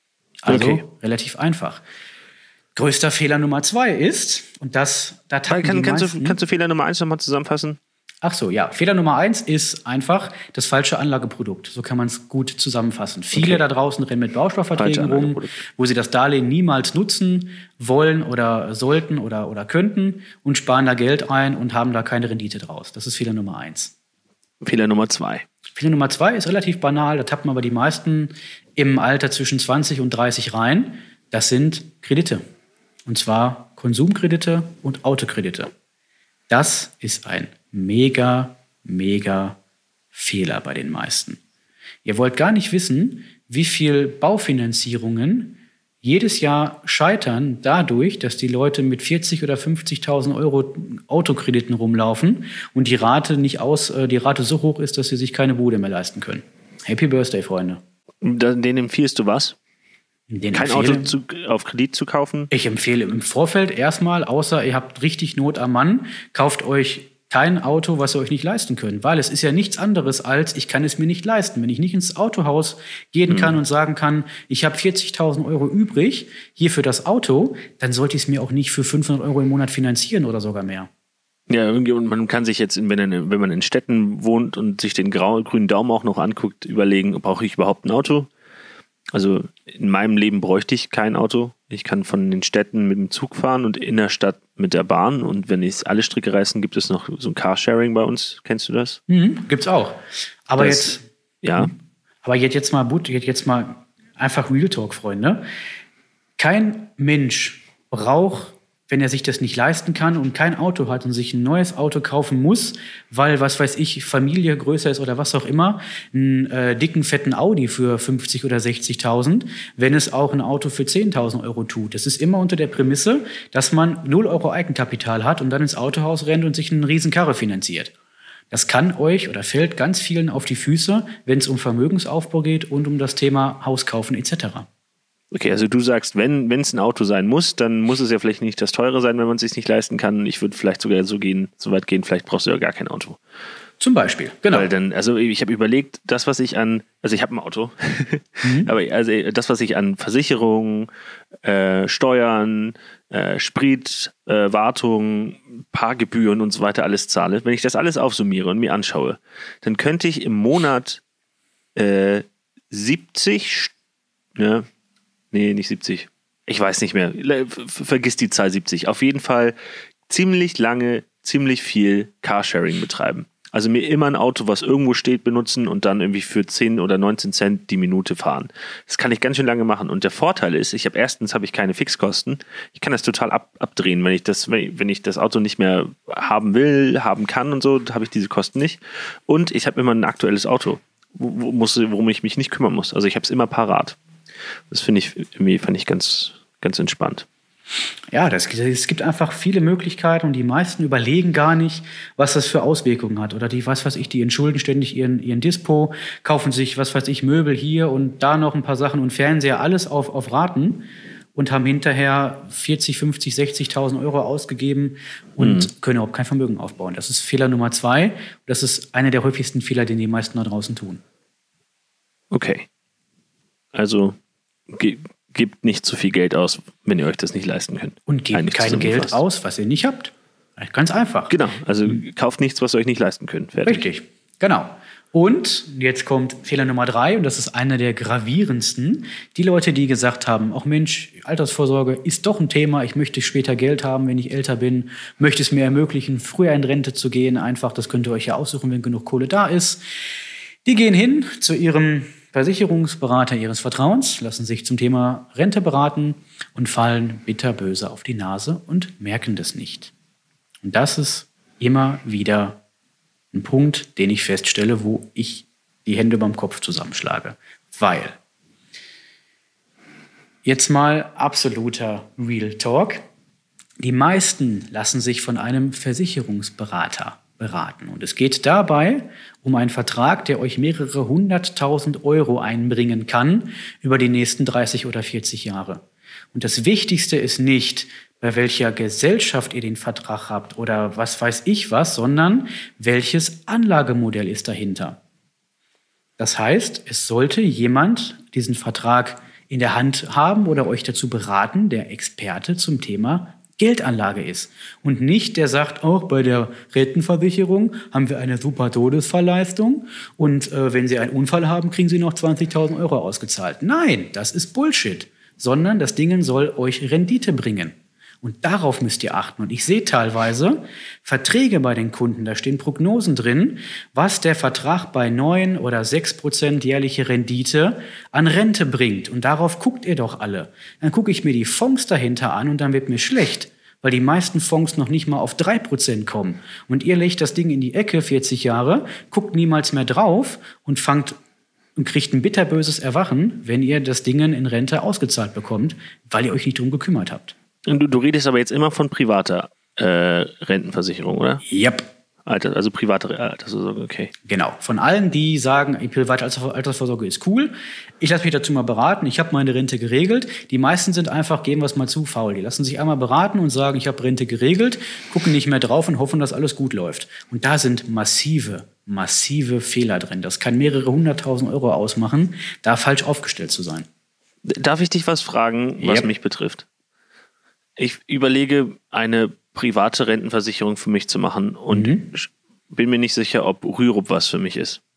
Also okay. relativ einfach. Größter Fehler Nummer zwei ist, und das, da kann, kannst, du, kannst du Fehler Nummer eins nochmal zusammenfassen? Ach so, ja. Fehler Nummer eins ist einfach das falsche Anlageprodukt. So kann man es gut zusammenfassen. Viele okay. da draußen rennen mit Bausparverträgen rum, wo sie das Darlehen niemals nutzen wollen oder sollten oder, oder könnten und sparen da Geld ein und haben da keine Rendite draus. Das ist Fehler Nummer eins. Fehler Nummer zwei. Fehler Nummer zwei ist relativ banal. Da tappen aber die meisten im Alter zwischen 20 und 30 rein. Das sind Kredite. Und zwar Konsumkredite und Autokredite. Das ist ein mega, mega Fehler bei den meisten. Ihr wollt gar nicht wissen, wie viel Baufinanzierungen jedes Jahr scheitern dadurch, dass die Leute mit 40 oder 50.000 Euro Autokrediten rumlaufen und die Rate nicht aus, äh, die Rate so hoch ist, dass sie sich keine Bude mehr leisten können. Happy Birthday, Freunde. Den empfiehlst du was? Den Kein Auto zu, auf Kredit zu kaufen? Ich empfehle im Vorfeld erstmal, außer ihr habt richtig Not am Mann, kauft euch kein Auto, was ihr euch nicht leisten könnt, weil es ist ja nichts anderes als, ich kann es mir nicht leisten. Wenn ich nicht ins Autohaus gehen kann und sagen kann, ich habe 40.000 Euro übrig hier für das Auto, dann sollte ich es mir auch nicht für 500 Euro im Monat finanzieren oder sogar mehr. Ja, und man kann sich jetzt, wenn, wenn man in Städten wohnt und sich den grau, grünen Daumen auch noch anguckt, überlegen, brauche ich überhaupt ein Auto? Also in meinem Leben bräuchte ich kein Auto. Ich kann von den Städten mit dem Zug fahren und in der Stadt mit der Bahn. Und wenn ich alle Stricke reißen, gibt es noch so ein Carsharing bei uns. Kennst du das? Mhm, gibt's auch. Aber das, jetzt. Ja. Aber jetzt, jetzt mal, jetzt mal einfach Real Talk, Freunde. Kein Mensch braucht wenn er sich das nicht leisten kann und kein Auto hat und sich ein neues Auto kaufen muss, weil, was weiß ich, Familie größer ist oder was auch immer, einen äh, dicken, fetten Audi für 50 oder 60.000, wenn es auch ein Auto für 10.000 Euro tut. Das ist immer unter der Prämisse, dass man 0 Euro Eigenkapital hat und dann ins Autohaus rennt und sich einen Riesenkarre finanziert. Das kann euch oder fällt ganz vielen auf die Füße, wenn es um Vermögensaufbau geht und um das Thema Hauskaufen etc. Okay, also du sagst, wenn es ein Auto sein muss, dann muss es ja vielleicht nicht das teure sein, wenn man es sich nicht leisten kann. Ich würde vielleicht sogar so gehen, so weit gehen, vielleicht brauchst du ja gar kein Auto. Zum Beispiel, genau. Weil dann, also ich habe überlegt, das, was ich an, also ich habe ein Auto, mhm. aber also das, was ich an Versicherungen, äh, Steuern, äh, Sprit, äh, Wartung, Paargebühren und so weiter alles zahle, wenn ich das alles aufsummiere und mir anschaue, dann könnte ich im Monat äh, 70, ne, Nee, nicht 70. Ich weiß nicht mehr. Vergiss die Zahl 70. Auf jeden Fall ziemlich lange, ziemlich viel Carsharing betreiben. Also mir immer ein Auto, was irgendwo steht, benutzen und dann irgendwie für 10 oder 19 Cent die Minute fahren. Das kann ich ganz schön lange machen. Und der Vorteil ist, ich habe erstens habe ich keine Fixkosten. Ich kann das total ab, abdrehen, wenn ich das, wenn ich das Auto nicht mehr haben will, haben kann und so, habe ich diese Kosten nicht. Und ich habe immer ein aktuelles Auto, wo, muss, worum ich mich nicht kümmern muss. Also ich habe es immer parat. Das finde ich irgendwie fand ich ganz, ganz entspannt. Ja, das, es gibt einfach viele Möglichkeiten und die meisten überlegen gar nicht, was das für Auswirkungen hat. Oder die, was weiß ich, die entschulden ständig ihren, ihren Dispo, kaufen sich, was weiß ich, Möbel hier und da noch ein paar Sachen und Fernseher, alles auf, auf Raten und haben hinterher 40, 50, 60.000 Euro ausgegeben und mhm. können überhaupt kein Vermögen aufbauen. Das ist Fehler Nummer zwei. Das ist einer der häufigsten Fehler, den die meisten da draußen tun. Okay. Also ge gebt nicht zu viel Geld aus, wenn ihr euch das nicht leisten könnt. Und gebt kein Geld aus, was ihr nicht habt. Ganz einfach. Genau, also kauft nichts, was ihr euch nicht leisten könnt. Fertig. Richtig, genau. Und jetzt kommt Fehler Nummer drei, und das ist einer der gravierendsten. Die Leute, die gesagt haben, auch Mensch, Altersvorsorge ist doch ein Thema, ich möchte später Geld haben, wenn ich älter bin, möchte es mir ermöglichen, früher in Rente zu gehen, einfach, das könnt ihr euch ja aussuchen, wenn genug Kohle da ist. Die gehen hin zu ihrem Versicherungsberater ihres Vertrauens lassen sich zum Thema Rente beraten und fallen bitterböse auf die Nase und merken das nicht. Und das ist immer wieder ein Punkt, den ich feststelle, wo ich die Hände beim Kopf zusammenschlage. Weil, jetzt mal absoluter Real Talk, die meisten lassen sich von einem Versicherungsberater beraten. Und es geht dabei um einen Vertrag, der euch mehrere hunderttausend Euro einbringen kann über die nächsten 30 oder 40 Jahre. Und das Wichtigste ist nicht, bei welcher Gesellschaft ihr den Vertrag habt oder was weiß ich was, sondern welches Anlagemodell ist dahinter. Das heißt, es sollte jemand diesen Vertrag in der Hand haben oder euch dazu beraten, der Experte zum Thema Geldanlage ist. Und nicht, der sagt, auch bei der Rentenversicherung haben wir eine super Todesfallleistung und äh, wenn Sie einen Unfall haben, kriegen Sie noch 20.000 Euro ausgezahlt. Nein, das ist Bullshit, sondern das Ding soll euch Rendite bringen. Und darauf müsst ihr achten. Und ich sehe teilweise Verträge bei den Kunden, da stehen Prognosen drin, was der Vertrag bei neun oder sechs Prozent jährliche Rendite an Rente bringt. Und darauf guckt ihr doch alle. Dann gucke ich mir die Fonds dahinter an und dann wird mir schlecht, weil die meisten Fonds noch nicht mal auf drei Prozent kommen. Und ihr legt das Ding in die Ecke 40 Jahre, guckt niemals mehr drauf und fangt und kriegt ein bitterböses Erwachen, wenn ihr das Ding in Rente ausgezahlt bekommt, weil ihr euch nicht drum gekümmert habt. Du, du redest aber jetzt immer von privater äh, Rentenversicherung, oder? Yep. Alter, also private Altersvorsorge, okay. Genau. Von allen, die sagen, private Altersvorsorge ist cool, ich lasse mich dazu mal beraten, ich habe meine Rente geregelt. Die meisten sind einfach, geben wir es mal zu, faul. Die lassen sich einmal beraten und sagen, ich habe Rente geregelt, gucken nicht mehr drauf und hoffen, dass alles gut läuft. Und da sind massive, massive Fehler drin. Das kann mehrere hunderttausend Euro ausmachen, da falsch aufgestellt zu sein. Darf ich dich was fragen, was yep. mich betrifft? Ich überlege, eine private Rentenversicherung für mich zu machen und mhm. bin mir nicht sicher, ob Rürup was für mich ist.